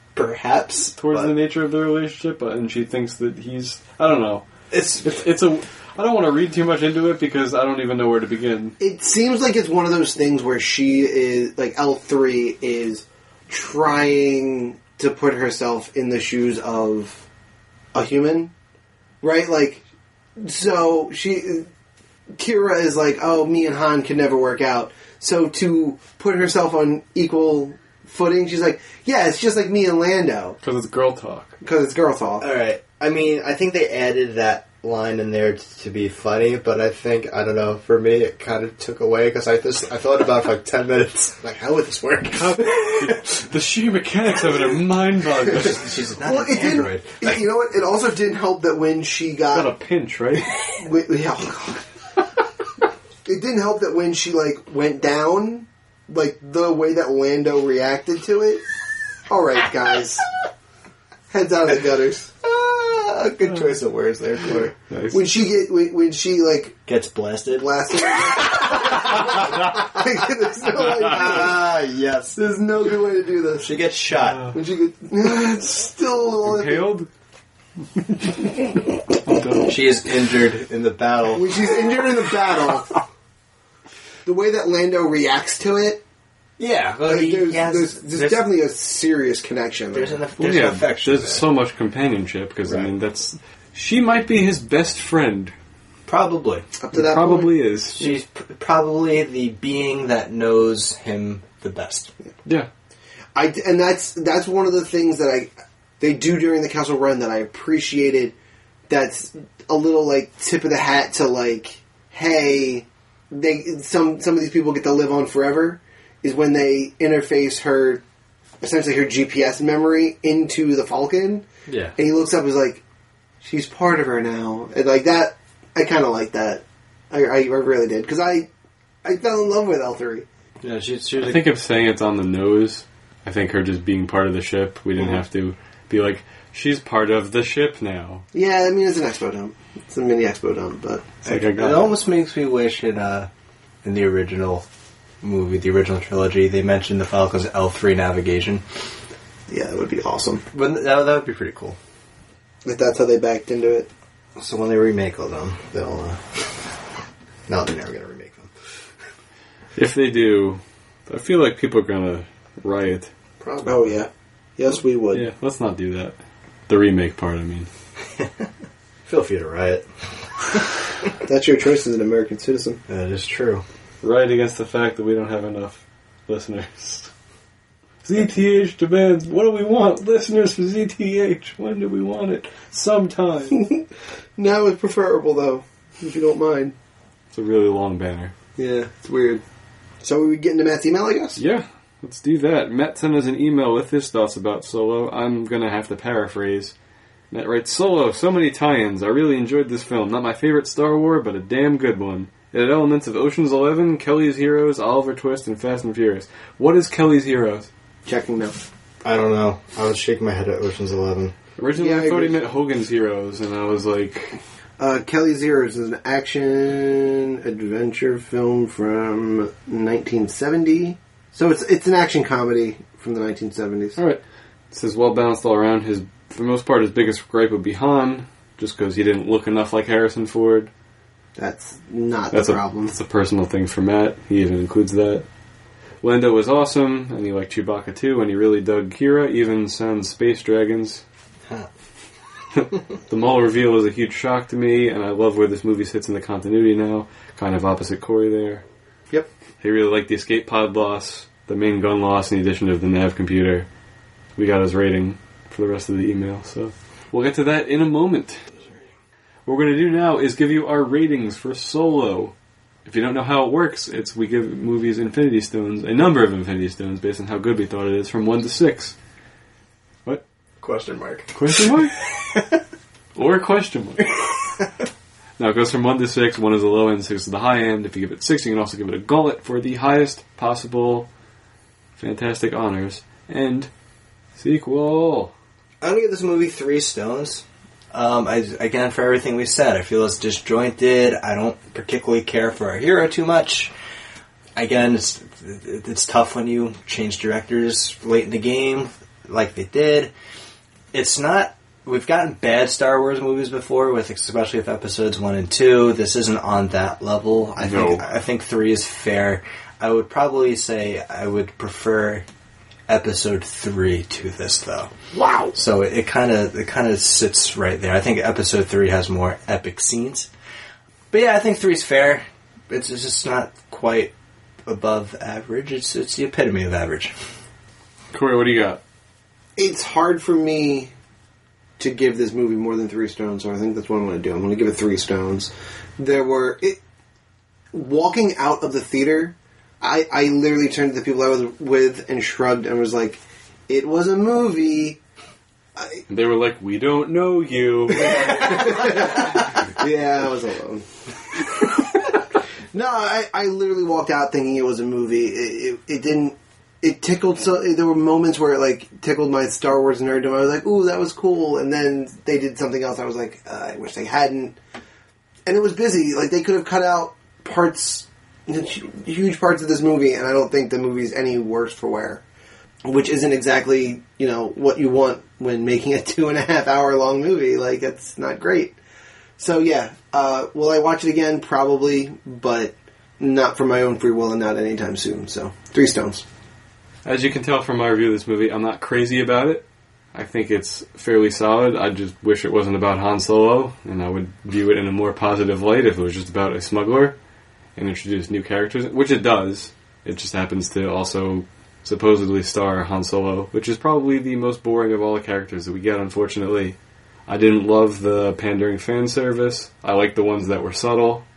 Perhaps towards but the nature of their relationship, but- and she thinks that he's. I don't know. It's It's, it's a. I don't want to read too much into it because I don't even know where to begin. It seems like it's one of those things where she is like L three is trying to put herself in the shoes of a human, right? Like, so she Kira is like, oh, me and Han can never work out. So to put herself on equal footing, she's like, yeah, it's just like me and Lando Because it's girl talk. because it's girl talk. all right. I mean, I think they added that line in there t- to be funny, but I think I don't know. For me, it kind of took away because I just I thought about it for like ten minutes. Like, how would this work? the, the sheer mechanics of it are mind boggling. She's not Well, an it didn't. android. it- you know what? It also didn't help that when she got Got a pinch, right? Wait, yeah. oh, God. it didn't help that when she like went down, like the way that Lando reacted to it. All right, guys, heads out of the gutters. Ah, good choice of words there, Corey. Nice. When she get when, when she like Gets blasted. blasted. there's, no way, Ah, yes. there's no good way to do this. She gets shot. When she get, it's still Impaled? She is injured in the battle. when she's injured in the battle. The way that Lando reacts to it, Yeah, like, there's, yes. there's, there's, definitely a serious connection. There. there's an, Well, there's yeah, an affection. there's there. so much companionship because I Right. mean that's she might be his best friend. probably Up to that point. Probably is. she's pr- probably the being that knows him the best. Yeah, I and that's that's one of the things that I they do during the Castle Run that I appreciated. That's a little like tip of the hat to like, hey, they some some of these people get to live on forever. Is when they interface her, essentially her GPS memory into the Falcon, Yeah, and he looks up and is like, she's part of her now, and like that. I kind of like that. I, I, I really did because I I fell in love with L three. yeah. She, she I think if saying it's on the nose, I think her just being part of the ship, we didn't Mhm. have to be like she's part of the ship now. Yeah, I mean it's an expo dump. It's a mini expo dump, but It's like I it got almost makes me wish in uh, in the original movie, the original trilogy, they mentioned the Falcon's L three navigation. yeah, that would be awesome But that, that would be pretty cool. if that's how they backed into it. So when they remake all them, they'll. Uh, no, they're never gonna remake them. if they do, I feel like people are gonna riot. Probably. Oh yeah, yes we would. Yeah, let's not do that. The remake part, I mean. Feel free to riot. That's your choice as an American citizen. That is true. Right against the fact that we don't have enough listeners. ZTH demands, what do we want? Listeners for ZTH. When do we want it? Sometime. it's Now it's preferable though, if you don't mind. a really long banner. Yeah, it's weird. So we would get into Matt's email, I guess. Yeah, let's do that. Matt sent us an email with his thoughts about Solo. I'm going to have to paraphrase. Matt writes Solo, so many tie ins. I really enjoyed this film. Not my favorite Star Wars, but a damn good one. It had elements of Ocean's Eleven, Kelly's Heroes, Oliver Twist, and Fast and Furious. What is Kelly's Heroes? Checking now. I don't know. I was shaking my head at Ocean's Eleven. Originally, Yeah, I I thought he agree. meant Hogan's Heroes, and I was like, Uh, Kelly Zeros is an action adventure film from 1970. So it's it's an action comedy from the 1970s. All right. This is well balanced all around. His, for the most part, his biggest gripe would be Han, just because he didn't look enough like Harrison Ford. That's not That's the a problem. That's a personal thing for Matt. He even includes that. Lando was awesome, and he liked Chewbacca too, and he really dug Kira. Even sans space dragons. Huh. the Maul reveal was a huge shock to me, and I love where this movie sits in the continuity now. Kind of opposite Corey there. Yep. He really liked the escape pod loss, the main gun loss, and the addition of the nav computer. We got his rating for the rest of the email, so we'll get to that in a moment. What we're going to do now is give you our ratings for Solo. If you don't know how it works, it's we give movies Infinity Stones, a number of Infinity Stones, based on how good we thought it is, from 1 to 6. What? Question mark. Question mark? or question mark? now it goes from 1 to 6. 1 is the low end, 6 is the high end. If you give it 6, you can also give it a gullet for the highest possible fantastic honors. And sequel. I'm gonna give this movie three stones. Um, I, again, for everything we said, I feel it's disjointed. I don't particularly care for our hero too much. again, it's it's tough when you change directors late in the game, like they did. It's not. We've gotten bad Star Wars movies before, with especially with episodes one and two. This isn't on that level. I think No. I think three is fair. I would probably say I would prefer episode three to this though. Wow. So it kind of it kind of sits right there. I think episode three has more epic scenes, but yeah, I think three's fair. It's, it's just not quite above average. It's it's the epitome of average. Corey, what do you got? It's hard for me to give this movie more than three stones, so I think that's what I'm going to do. I'm going to give it three stones. There were it walking out of the theater. I I literally turned to the people I was with and shrugged and was like, "It was a movie." They were like, "We don't know you." yeah, I was alone. no, I, I literally walked out thinking it was a movie. It, it, it didn't. It tickled so. There were moments where it like tickled my Star Wars nerddom. I was like, "Ooh, that was cool," and then they did something else. I was like, uh, "I wish they hadn't." And it was busy. Like they could have cut out parts, huge parts of this movie, and I don't think the movie's any worse for wear. Which isn't exactly you know what you want when making a two and a half hour long movie. Like that's not great. So yeah, uh, will I watch it again? Probably, but not for my own free will and not anytime soon. So three stones. As you can tell from my review of this movie, I'm not crazy about it. I think it's fairly solid. I just wish it wasn't about Han Solo, and I would view it in a more positive light if it was just about a smuggler and introduce new characters, which it does. It just happens to also supposedly star Han Solo, which is probably the most boring of all the characters that we get, unfortunately. I didn't love the pandering fan service. I like the ones that were subtle.